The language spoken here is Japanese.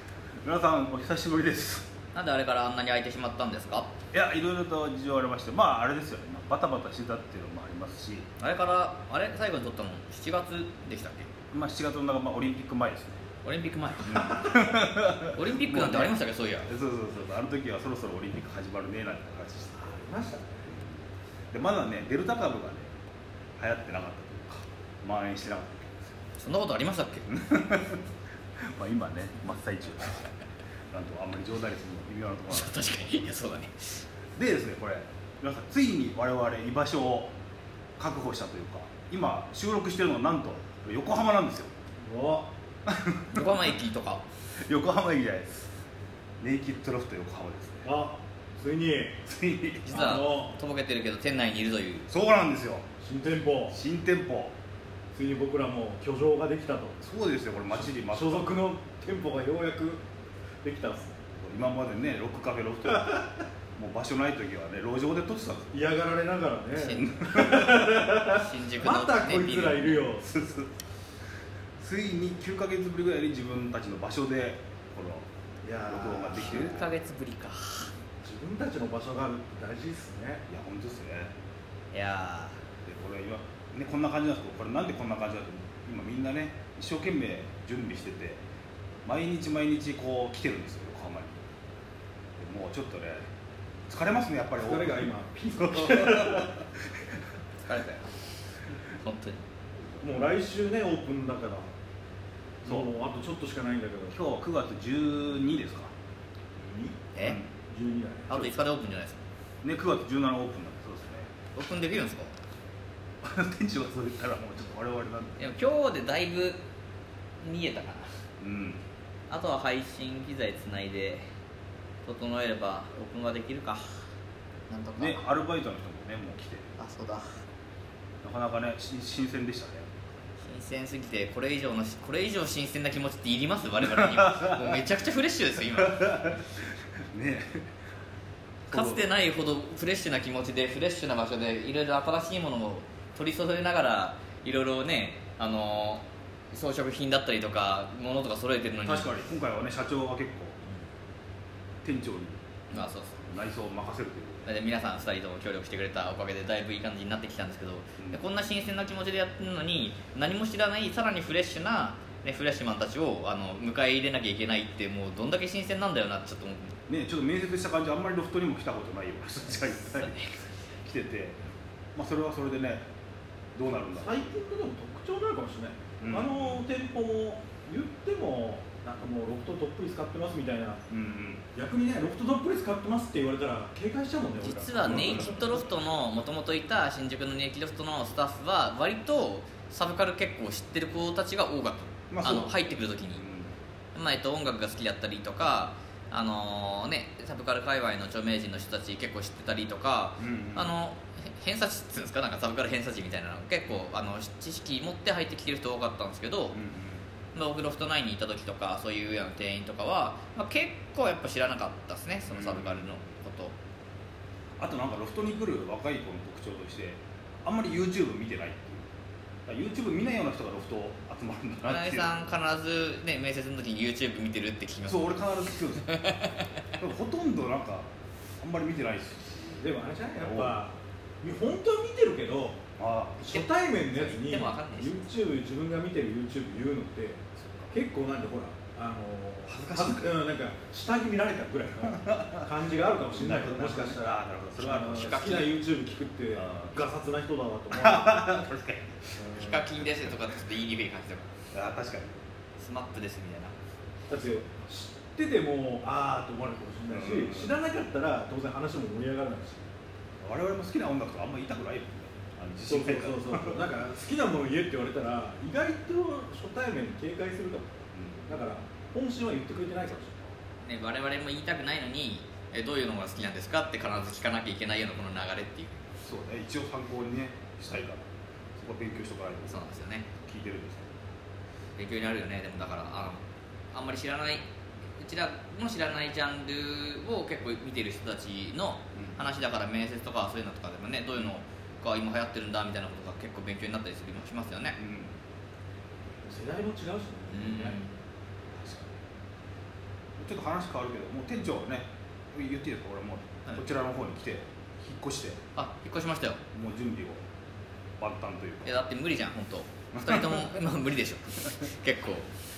皆さんお久しぶりですなんであれからあんなに空いてしまったんですかいやいろいろと事情ありましてまああれですよねバタバタしてたっていうのもありますし、あれからあれ最後に撮ったの7月でしたっけまあ、7月の中、まあ、オリンピック前ですねオリンピック前オリンピックなんてありましたっけそういやそうそうそうあの時はそろそろオリンピック始まるねなんて話してありましたね。でまだねデルタ株がね流行ってなかったというか蔓延してなかったというかそんなことありましたっけまあ今ね真っ最中 なんとあんまり冗談にするのも微妙なところなんで確かにいやそうだねでですねこれ皆さんついに我々居場所を確保したというか今収録してるのはなんと横浜なんですよ お、横浜駅とか横浜駅じゃないですネイキッドロフト横浜ですねあ、ついについに 実あはのとぼけてるけど店内にいるというそうなんですよ新店舗。新店舗ついに僕らも居城ができたと。そうですよこれ街にま所属の店舗がようやくできたっす。今までねロックカフェロフトもう場所ない時はね路上で撮ってたんです嫌がられながら ね。新新宿の、またこいつらいるよ。ついに9ヶ月ぶりぐらいに自分たちの場所でこのいや録音がーできてる9ヶ月ぶりか自分たちの場所があるって大事ですね。いや本当ですねいやでこれ今ねこんな感じなんですけどこれなんでこんな感じだと今みんなね一生懸命準備してて毎日毎日こう来てるんですよ横浜にでもうちょっとね疲れますねやっぱり疲れが今ピーク。ー疲れたよ本当にもう来週ねオープンだから。そもううあとちょっとしかないんだけど。今日9月12ですかえ十二だね。あと5日でオープンじゃないですかね9月17オープンなんでそうですね オープンできるんですか店長がそう言ったらもうちょっと我々なんででも今日でだいぶ見えたかなうんあとは配信機材つないで整えればオープンはできるかなんとかねアルバイトの人もねもう来てあそうだなかなかねし新鮮でしたね新鮮すぎてこれ以上のしこれ以上新鮮な気持ちっていります我々には もうめちゃくちゃフレッシュですよ今ねかつてないほどフレッシュな気持ちでフレッシュな場所でいろいろ新しいものを取り揃えながらいろいろねあのー装飾品だったりとか物とか揃えてるのに確かに今回はね社長が結構店長にまあそうそう内装を任せるというで皆さん2人とも協力してくれたおかげでだいぶいい感じになってきたんですけど、んでこんな新鮮な気持ちでやってるのに何も知らないさらにフレッシュな、ね、フレッシュマンたちをあの迎え入れなきゃいけないってもうどんだけ新鮮なんだよなってちょっと思ってねちょっと面接した感じあんまりロフトにも来たことないような人たちがいっぱい来てて、まあ、それはそれでねどうなるんだろう最近のでも特徴なのかもしれない、うんあの店舗も言ってもなんかもうロフトどっぷり使ってますみたいなうんうん逆にねロフトどっぷり使ってますって言われたら警戒しちゃうもんね俺ら実はネイキッドロフトのもともといた新宿のネイキッドロフトのスタッフは割とサブカル結構知ってる子たちが多かった、まああ、そうの入ってくる時に。まあえっと、音楽が好きだったりとか、あのね、サブカル界隈の著名人の人たち結構知ってたりとか、うんうんあのへ偏差値っつうんですかなんかサブカル偏差値みたいなの結構あの知識持って入ってきてる人多かったんですけど、うんまあ、僕ロフト9にいた時とかそういうような店員とかは、まあ、結構やっぱ知らなかったですねそのサブカルのこと、あとなんかロフトに来る若い子の特徴としてあんまり YouTube 見てないっていうだから YouTube 見ないような人がロフト集まるんだなっ金てい井うさん必ず、ね、面接の時に YouTube 見てるって聞きますそう俺必ず聞くん ですよでもほとんどなんかあんまり見てないしでもあれじゃないやっぱ本当は見てるけどあ初対面のやつにでもわかんないし YouTube 自分が見てる YouTube 言うのって結構なんでほらあの恥ずかしいうんなんか下に見られたぐらいの感じがあるかもしれ ないけどなるもほしどかしたらなるほどそれはあるかあのも好しきれないな YouTube 聞くってあガサツな人だなと思うあ 確かにヒカキンですとかってちょっと言いにくい感じとかあー確かにスマップですみたいなだって知っててもああと思われるかもしれないし、うん知らなかったら当然話も盛り上がらないし我々も好きな音楽とかあんまり言いたくないよねあの自そう信そないからうそうそうなんか好きなもの言えって言われたら意外と初対面に警戒するかもうだから本心は言ってくれてないかもしれないね、我々も言いたくないのにえどういうのが好きなんですかって必ず聞かなきゃいけないようなこの流れっていうんそうね一応参考にねしたいからそこは勉強しとかないそとうなんですよね聞いてるんです勉強になるよねでもだからあのあんまり知らないちらの知らないジャンルを結構見てる人たちの話だから面接とかそういうのとかでもねどういうのが今流行ってるんだみたいなことが結構勉強になったりするしますよねうん世代も違うし確かにね、ちょっと話変わるけどもう店長ね言っていいですか俺もう、はいこちらの方に来て引っ越してあ引っ越しましたよもう準備を万端というかいやだって無理じゃん本当二人とも まあ無理でしょ結構